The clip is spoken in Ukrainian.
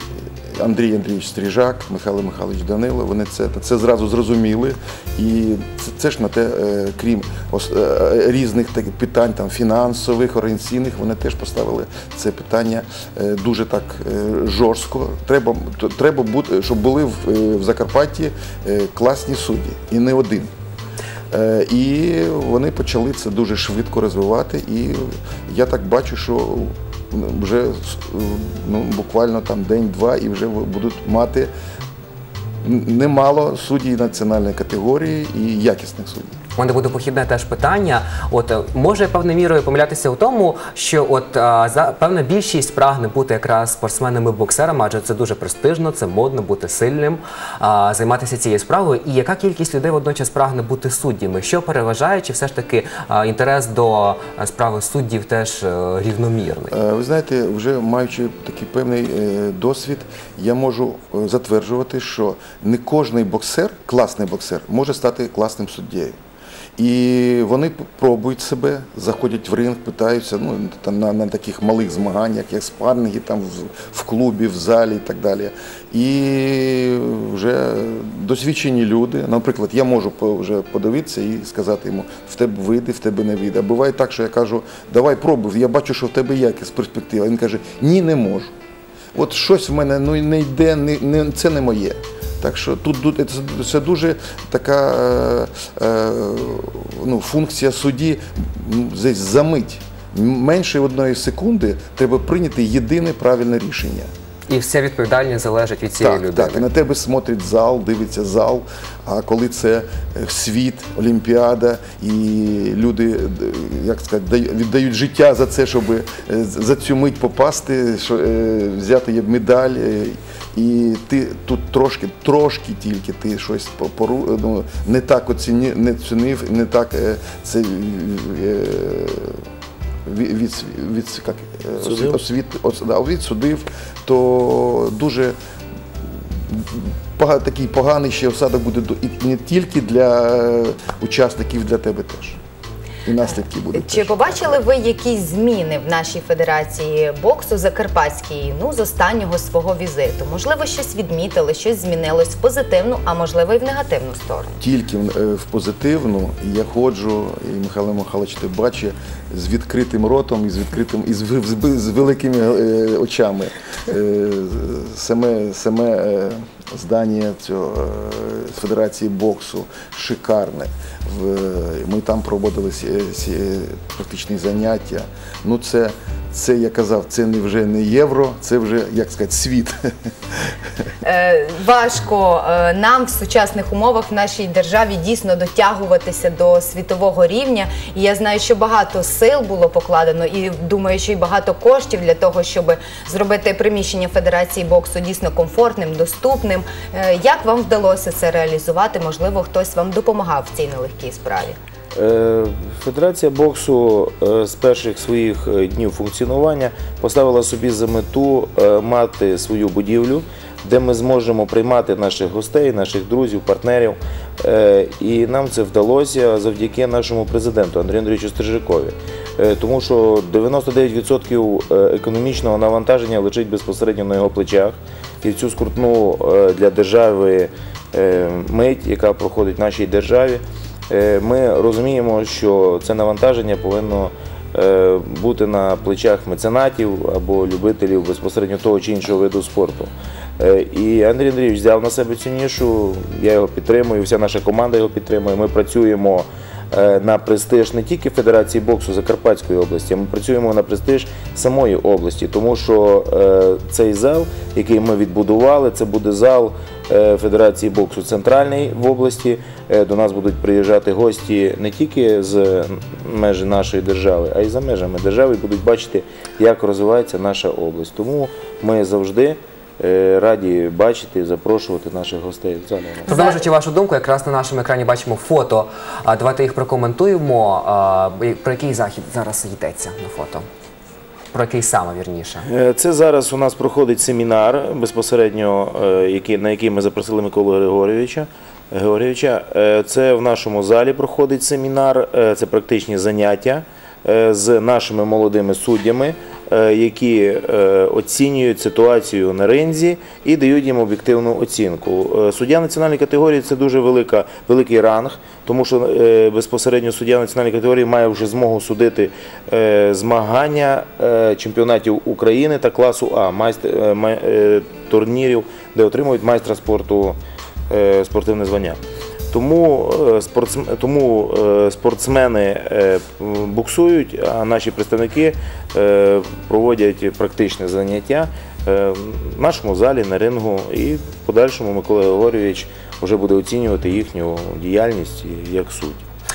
Андрій Андрійович Стріжак, Михайло Михайлович Данило, вони це, це зразу зрозуміли. І це, це ж на те, е, крім е, різних питань там, фінансових, організаційних, вони теж поставили це питання е, дуже так е, жорстко. Треба, треба бути, щоб були в, е, Закарпатті е, класні судді, і не один. Е, І вони почали це дуже швидко розвивати. І я так бачу, що вже ну, буквально там день-два і вже будуть мати немало суддів національної категорії і якісних суддів. Мене буде похідне теж питання. От е, може певною мірою помилятися у тому, що от а, за певна більшість прагне бути якраз спортсменами-боксерами, адже це дуже престижно, це модно бути сильним, а, займатися цією справою. І яка кількість людей водночас прагне бути суддями? Що переважає, чи все ж таки а, інтерес до справи суддів теж е, рівномірний? Е, Ви знаєте, вже маючи такий певний е, досвід, я можу е, затверджувати, що не кожний боксер, класний боксер, може стати класним суддєю. І вони пробують себе, заходять в ринг, питаються ну, там, на, на таких малих змаганнях, як спарринги, там в, в клубі, в залі і так далі. І вже досвідчені люди, наприклад, я можу вже подивитися і сказати йому, в тебе вийде, в тебе не вийде. А буває так, що я кажу, давай пробуй, я бачу, що в тебе якісь перспектива. Він каже, ні, не можу. От щось в мене ну, не йде, не, не, це не моє. Так що тут, це, дуже така е, е, ну, функція судді десь за мить. Менше одної секунди треба прийняти єдине правильне рішення. І вся відповідальність залежить від цієї Так, людини. так, і на тебе смотрить зал, дивиться зал. А коли це е, світ, Олімпіада, і люди, як сказати, віддають життя за це, щоб за цю мить попасти, взяти медаль. Е, І ти тут трошки, трошки тільки ти щось пору, ну, не так оціні, не цінив, не так е, це. е, від, від, як, е, Судив? освіт, ос- да, відсудив, то дуже такий поганий ще осадок буде і не тільки для е, учасників, для тебе теж. І наслідки будуть. Чи побачили ви якісь зміни в нашій федерації боксу Закарпатській ну з останнього свого візиту? Можливо, щось відмітили, щось змінилось в позитивну, а можливо і в негативну сторону. Тільки в, е, в позитивну я ходжу, і Михайло Михайлович ти бачить, з відкритим ротом і з відкритим і з, з, з великими е, очами. Е, саме саме е, здання цього е, Федерації боксу шикарне. Ми там проводили практичні заняття. Ну це, це я казав, це не вже не євро, це вже як сказати світ. Е, важко е, нам в сучасних умовах в нашій державі дійсно дотягуватися до світового рівня. І я знаю, що багато сил було покладено, і думаю, що й багато коштів для того, щоб зробити приміщення Федерації боксу дійсно комфортним, доступним. Е, як вам вдалося це реалізувати? Можливо, хтось вам допомагав в цій нелегкій справі? Е, Федерація боксу е, з перших своїх е, днів функціонування поставила собі за мету мати свою будівлю, де ми зможемо приймати наших гостей, наших друзів, партнерів. І нам це вдалося завдяки нашому президенту Андрію Андрійовичу Стрижакові. Е, Тому що 99% е, економічного навантаження лежить безпосередньо на його плечах. І цю скрутну для держави мить, яка проходить в нашій державі, ми розуміємо, що це навантаження повинно е, бути на плечах меценатів або любителів безпосередньо того чи іншого виду спорту. Е, І Андрій Андрійович взяв на себе цю нішу, я його підтримую, вся наша команда його підтримує. Ми працюємо е, на престиж не тільки Федерації боксу Закарпатської області, а ми працюємо на престиж самої області, тому що е, цей зал, який ми відбудували, це буде зал е, Федерації боксу центральний в області. Е, До нас будуть приїжджати гості не тільки з межі нашої держави, а й за межами держави будуть бачити, як розвивається наша область. Тому ми завжди е, раді бачити, запрошувати наших гостей залі. Продовжуючи вашу думку, якраз на нашому екрані бачимо фото. Давайте їх прокоментуємо. Про який захід зараз йдеться на фото? Про який саме вірніше? Е, Це зараз у нас проходить семінар безпосередньо, е, на який ми запросили Миколу Григорьовича. Георгійовича. Е, Це в нашому залі проходить семінар, це практичні заняття з нашими молодими суддями, які е, оцінюють ситуацію на ринзі і дають їм об'єктивну оцінку. Е, Суддя національної категорії це дуже великий ранг, тому що е, безпосередньо суддя національної категорії має вже змогу судити е, змагання е, чемпіонатів України та класу А е, е, турнірів, де отримують майстра спорту е, спортивне звання. Тому, е, тому е, спортсмени е, буксують, а наші представники проводять практичне заняття в нашому залі на рингу. І в подальшому Микола Григорьович вже буде оцінювати їхню діяльність як судді.